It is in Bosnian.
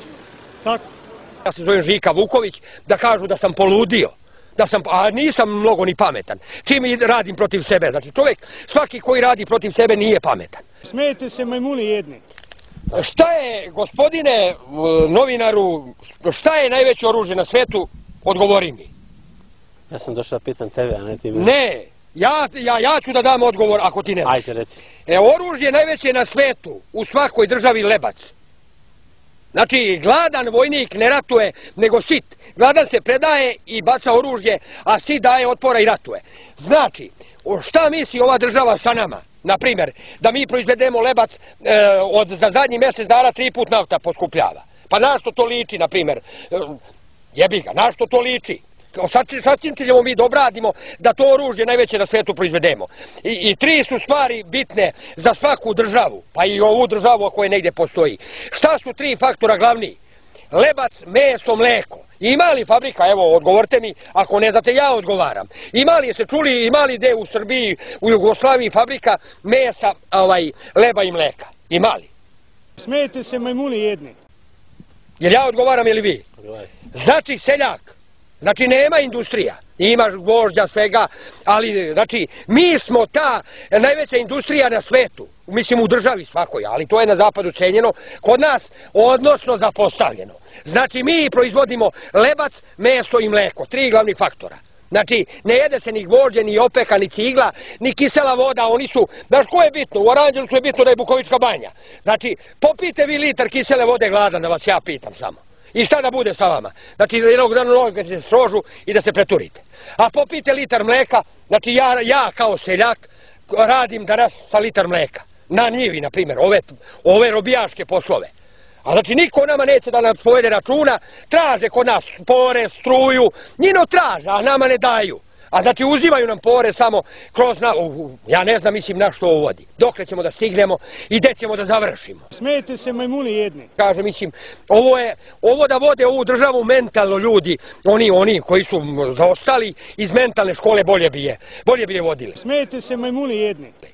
Tako. Ja se zovem Žika Vuković, da kažu da sam poludio. Da sam, a nisam mnogo ni pametan. Čim radim protiv sebe. Znači čovjek, svaki koji radi protiv sebe nije pametan. Smijete se majmuni jedni. Šta je, gospodine novinaru, šta je najveće oružje na svetu? Odgovori mi. Ja sam došao da pitan tebe, a ne ti mi. Ne, ja, ja, ja ću da dam odgovor ako ti ne znaš. Ajde, reci. E, oružje najveće na svetu, u svakoj državi lebac. Znači, gladan vojnik ne ratuje, nego sit. Gladan se predaje i baca oružje, a sit daje otpora i ratuje. Znači, šta misli ova država sa nama? Na primjer, da mi proizvedemo lebac e, od za zadnji mjesec dana tri put nafta poskupljava. Pa na što to liči, na primjer? E, jebi ga, na što to liči? Sad, sad ćemo mi dobradimo da to oružje najveće na svetu proizvedemo. I, I tri su stvari bitne za svaku državu, pa i ovu državu koje negdje postoji. Šta su tri faktora glavni? Lebac, meso, mleko. Ima li fabrika, evo, odgovorite mi, ako ne znate, ja odgovaram. Ima li, jeste čuli, ima li gde u Srbiji, u Jugoslaviji fabrika mesa, ovaj, leba i mleka? Ima li? Smijete se majmuni jedni. Jer ja odgovaram ili vi? Znači, seljak, znači nema industrija, imaš gvožđa, svega, ali, znači, mi smo ta najveća industrija na svetu, mislim u državi svakoj, ali to je na zapadu cenjeno, kod nas odnosno zapostavljeno. Znači, mi proizvodimo lebac, meso i mleko, tri glavni faktora. Znači, ne jede se ni gvožđe, ni opeka, ni cigla, ni kisela voda, oni su, znaš ko je bitno? U Oranđelu su je bitno da je Bukovička banja. Znači, popite vi litar kisele vode gladan, da vas ja pitam samo. I šta da bude sa vama? Znači, jednog dana noga se srožu i da se preturite. A popite litar mleka, znači ja, ja kao seljak radim danas sa litar mleka. Na njivi, na primjer, ove, ove robijaške poslove. A znači niko nama neće da nam pojede računa, traže kod nas pore, struju, njino traže, a nama ne daju. A znači uzimaju nam pore samo kroz na... Uh, ja ne znam, mislim, na što uvodi. Dokle ćemo da stignemo i gde ćemo da završimo. Smijete se majmuni jedni. Kaže, mislim, ovo je, ovo da vode ovu državu mentalno ljudi, oni, oni koji su zaostali iz mentalne škole bolje bi je, bolje bi je vodili. Smijete se majmuni jedni.